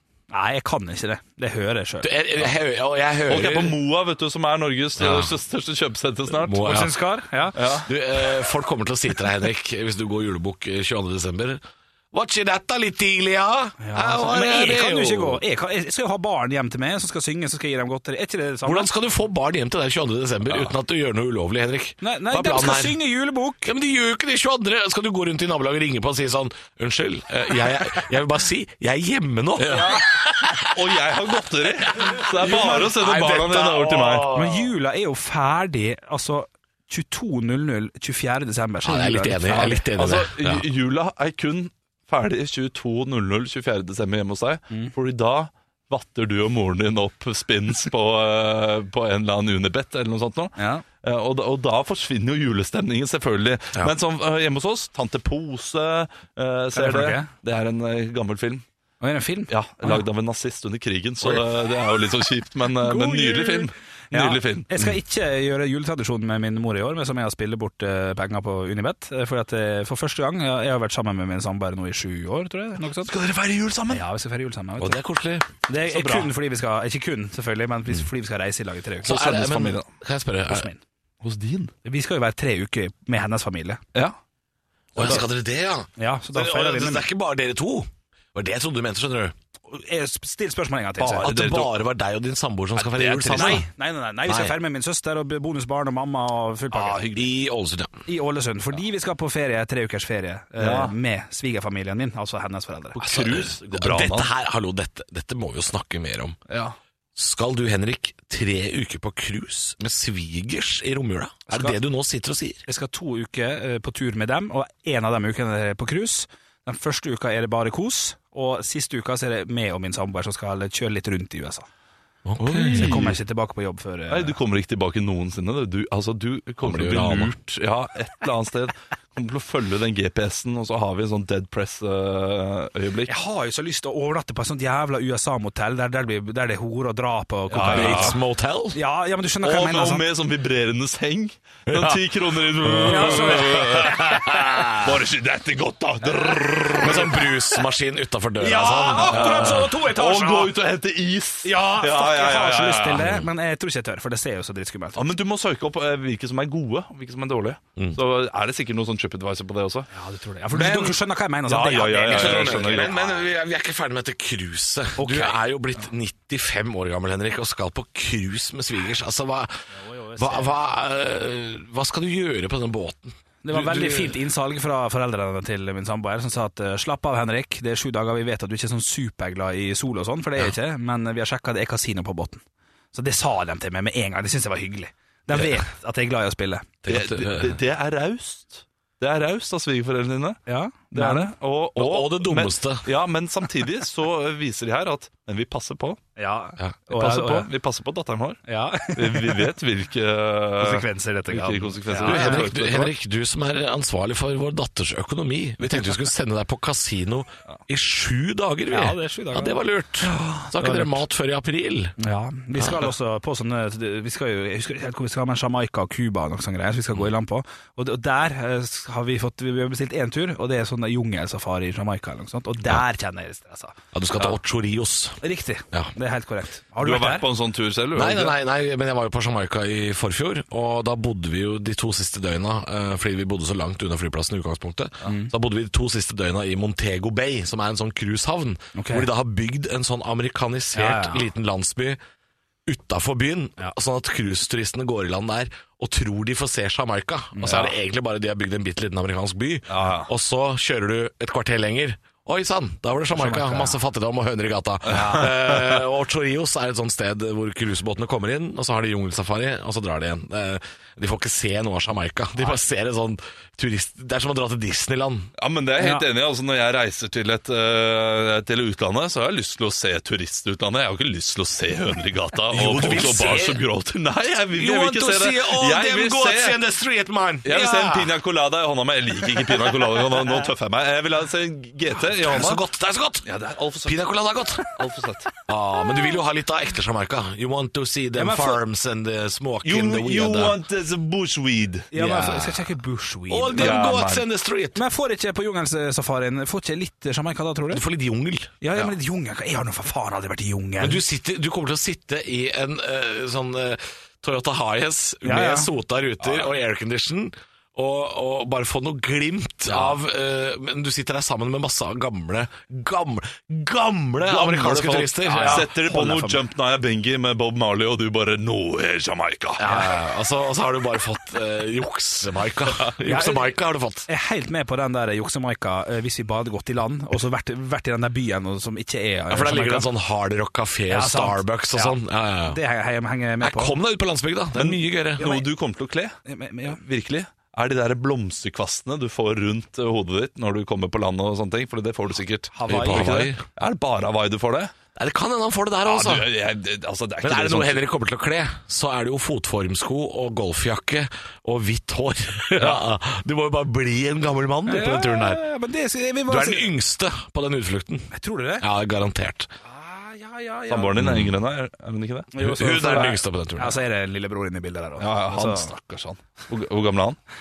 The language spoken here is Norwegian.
Nei, jeg kan ikke det. Det hører jeg sjøl. Du, jeg, jeg, jeg, jeg, jeg Folk er på hører Moa, vet du, som er Norges Ja. største største kjøpesenter snart. Moa, ja. Ålesund Skar? Ja. du, eh, Folk kommer til å si til deg, Henrik Hvis du går julebok eh, 22. desember Var ikke dette litt tidlig, ja? Her var altså, Men jeg det kan jo jo. ikke gå. Jeg, kan, jeg skal jo ha barn hjem til meg som skal synge, så skal jeg gi dem godteri. Er ikke det det samme? Hvordan skal du få barn hjem til deg 22. desember Uten at du gjør noe ulovlig, Henrik? Nei, nei Hva er de planen skal her? synge julebok! Ja, men de gjør jo ikke det 22. Skal du gå rundt i nabolaget og ringe på og si sånn Unnskyld, eh, jeg, jeg vil bare si jeg er hjemme nå. Og jeg har godteri! Så det er bare å sende Nei, barna dette- dine over til meg. Åh. Men jula er jo ferdig, altså 22.00 24. desember. så Ja, jeg er litt jula enig, jeg er litt e- enig Altså, i det. Ja. ju- Jula er kun ferdig 22.00 24. desember hjemme hos deg, Fordi da vatter du og moren din opp spins på, eh, på en eller annen Unibet eller noe sånt noe. Ja. Eh, Og da, og da forsvinner jo julestemningen, selvfølgelig. Men som eh, hjemme hos oss, Tante Pose eh, Hva er ser det for det. noe? Det er en eh, gammel film. Og er det en film? Ja, Lagd av en nazist under krigen, så eh, det er jo litt sånn kjipt, men, eh, men nydelig film. Ja. Nydelig film. Jeg Mm. skal ikke gjøre juletradisjonen med min mor i år, men som jeg har spillet bort eh, penger på Unibet. eh, Fordi at eh, For første gang jeg, jeg har vært sammen med min samboer nå i sju år, tror jeg. Noe sånt. Skal dere feire jul sammen? Ja, vi skal feire jul sammen. Og Vet du. det er koselig. Det så er bra. kun fordi vi skal Ikke kun, selvfølgelig, men fordi vi skal reise i lag i tre uker. Så er det, sendes men, familien. kan jeg spørre Hos er, min. Hos din? Vi skal jo være tre uker med hennes familie. Ja. Å, ja, Skal dere det, ja? Ja, så da Det, feirer vi det, det med er ikke bare dere to. Det var det jeg trodde du mente, skjønner du. Jeg Still spørsmål en gang til. Bare Bare. At det dere to. bare var deg og din samboer som skal det feire er jul trist, Nei, sammen. nei, nei, nei, vi skal Nei. feire med min søster og bonusbarn og mamma og full Ah, pakke. hyggelig. I Ålesund, ja. I Ålesund, fordi vi skal på ferie, tre ukers ferie, eh, Ja. med svigerfamilien min, altså hennes foreldre. Altså, Cruise går bra, dette mann. her, hallo, dette, dette må vi jo snakke mer om. Ja. Skal du, Henrik, tre uker på cruise med svigers i romjula? Er Skal- det det du nå sitter og sier? Jeg skal to uker eh, på tur med dem, og en av de ukene er på cruise. Den første uka er det bare kos, og siste uka så er det meg og min samboer som skal kjøre litt rundt i USA. Så jeg kommer ikke tilbake på jobb før eh, Mm. Nei, du kommer ikke tilbake noensinne. du. Du, altså, du kommer, Kommer til til å bli å rane. lurt ja, et eller annet sted. Kommer til å følge den GPS-en, og så har vi en sånn dead press-øyeblikk. Jeg har jo så lyst til å overnatte på et sånt jævla USA-motell, der, der, det blir- der det er hore og drap og kokain. Ja, Bates Motel? ja, men du skjønner hva og, jeg altså? mener. og sant? med sånn vibrerende seng. Sånn ti kroner inn Bare ikke dette godt, da! Drrrr. Med sånn brusmaskin utafor døra. Ja, sånn. akkurat så! To Og etasjer! gå ut og hente is! Ja, fuck, jeg har så lyst til ja. det, men jeg tror ikke jeg tør, for det ser jo så drittskummelt Ja, ut. men Du må søke opp eh, hvilke som er gode, og hvilke som er dårlige. Så er det sikkert noe sånn TripAdvisor på det også. Ja, du tror det. Ja, for men, dere skjønner hva jeg mener. Ja, sant? ja, ja, ja, Jeg skjønner, jeg Eh, skjønner men, godt. men vi, er, vi er ikke ferdig med dette cruiset. Ok. Du er jo blitt 95 år gammel Henrik og skal på cruise med svigers. Altså, hva, hva, hva, eh, hva skal du gjøre på den båten? Det var Du- veldig du- fint innsalg fra foreldrene til min samboer, som sa at eh, slapp av, Henrik, det er sju dager, vi vet at du ikke er sånn superglad i sol og sånn, for det er jeg ikke, men vi har sjekka, det er kasino på båten. Så det sa de til meg med en gang, det syns jeg var hyggelig. De vet at jeg er glad i å spille. Tenk Det, at, det, eh, det- det er raust. Det er raust av svigerforeldrene dine. Ja, Det er det. Og, Og det dummeste. Men, ja, men samtidig så viser de her at Men vi passer på. Ja. Ja. Vi Og- passer og- på, vi passer på datteren vår. Ja. Vi, vi vet hvilke Konsekvenser dette Hvilke konsekvenser Du, det Henrik, du, Henrik, du som er ansvarlig for vår datters økonomi. Vi tenkte vi skulle sende deg på kasino i sju dager. Vi. Ja, det er sju dager. Ja, det var lurt. Så har ikke dere mat før i april. Ja, vi skal også på sånne vi skal jo, Jeg husker ikke helt hvor vi skal, men Jamaica og Cuba og noen sånne greier som vi skal gå i land på. Og, og der eh, har vi fått Vi har bestilt én tur, og det er sånn jungelsafari i Jamaica eller noe sånt. Og der kjenner jeg det stressa. Ja, du skal til Ocho Rios. Riktig. Ja. Det er helt korrekt. Har Du du, har vært vært der? på en sånn tur selv? Nei, nei, nei, nei, men jeg var jo på Jamaica i forfjor, og da bodde vi jo de to siste døgna, eh, fordi vi bodde så langt unna flyplassen i utgangspunktet, Mm. så da bodde vi de to siste døgna i Montego Bay, som er en sånn cruisehavn, Ok. hvor de da har bygd en sånn amerikanisert Ja, ja, ja. liten landsby utafor byen, sånn at cruiseturistene går i land der og tror de får se Jamaica, og så er det egentlig bare de har bygd en bitte liten amerikansk by, Ja, ja. og så kjører du et kvarter lenger, Oi sann, da var det Jamaica. Jamaica, ja. Masse fattigdom og høner i gata. Eh, og Chorillos er et sånt sted hvor cruisebåtene kommer inn, og så har de jungelsafari, og så drar de igjen. Eh, de får ikke se noe av Jamaica. De bare ser en sånn turist... Det er som å dra til Disneyland. Ja, men det er jeg helt Ja. enig i. Altså, når jeg reiser til, et, øh, til utlandet, så har jeg lyst til å se turistutlandet. Jeg har ikke lyst til å se høner i gata og du folk vil og barn se- som gråter. Nei, jeg vil, jeg vil ikke se det. Jeg vil se, the street, man! jeg vil se en piña colada i hånda mi. Jeg liker ikke piña colada i hånda, nå tøffer jeg meg. Jeg vil ha se en GT i Det er så hånda. godt! det er så godt Ja, det er altfor søtt. Pina colada er godt! Alt for søtt. Ah, men du vil jo ha litt av ekte Jamaica. You want to see them Ja, men for- farms and the smoke You, in the you weed. want the bushweed. Ja, men Ja. jeg skal sjekke bushweed. All them Ja, goats man. in the street. Men jeg får ikke på jungelsafarien Får ikke litt Jamaica da, tror Du du? får litt jungel. Ja, ja, men litt jungel Jeg har nå for faen aldri vært i jungel. Men du, sitter, du kommer til å sitte i en eh, sånn eh, Toyota Hiace Ja, ja. med sota ruter og aircondition. Og, og bare få noe glimt av eh, Men du sitter der sammen med masse gamle, gamle, gamle amerikanske folk. turister. Ja, Ja. Setter på noe Jump Naya Bengi med Bob Marley, og du bare Nå er Jamaica. Ja, ja, ja. Og så og så har du bare fått uh, juksemaika. Juksemaika har du fått. Jeg er helt med på den der Joksemajka, eh, hvis vi bare hadde gått i land, og så vært, vært i den der byen og, som ikke er Ja, for der ligger det Jamaica. en sånn hardrock kafé, Ja, sant. Starbucks og Ja. sånn. Ja, ja, ja. Det henger jeg henger jeg Nei, med på. kom deg ut på landsbygda. Det er mye gøyere. Noe du kommer til å kle. Eh, Men- men ja. virkelig, er de der blomsterkvastene du får rundt eh, hodet ditt når du kommer på landet og sånne ting, for det får du sikkert. Hawaii. Ikke det? Hawaii. Er det bare Hawaii du får det? Nei, det kan hende han får det der Ja, også. du, jeg, det- altså, det er Men ikke er det noe som- Henrik kommer til å kle, så er det jo fotformsko og golfjakke og hvitt hår. Ja, du må jo bare bli en gammel mann du, på den turen der. Ja, men det, vi Du er den yngste på den utflukten. Tror du det? Ja, garantert. Ah, ja, ja, ja. Samboeren din er yngre enn deg, er- er hun ikke det? Jo, så- Hun er så den yngste på den turen. Ja, så er det lillebror inne i bildet der også. Ja, ja, han Altså, stakkars han. Hvor, hvor gammel er han?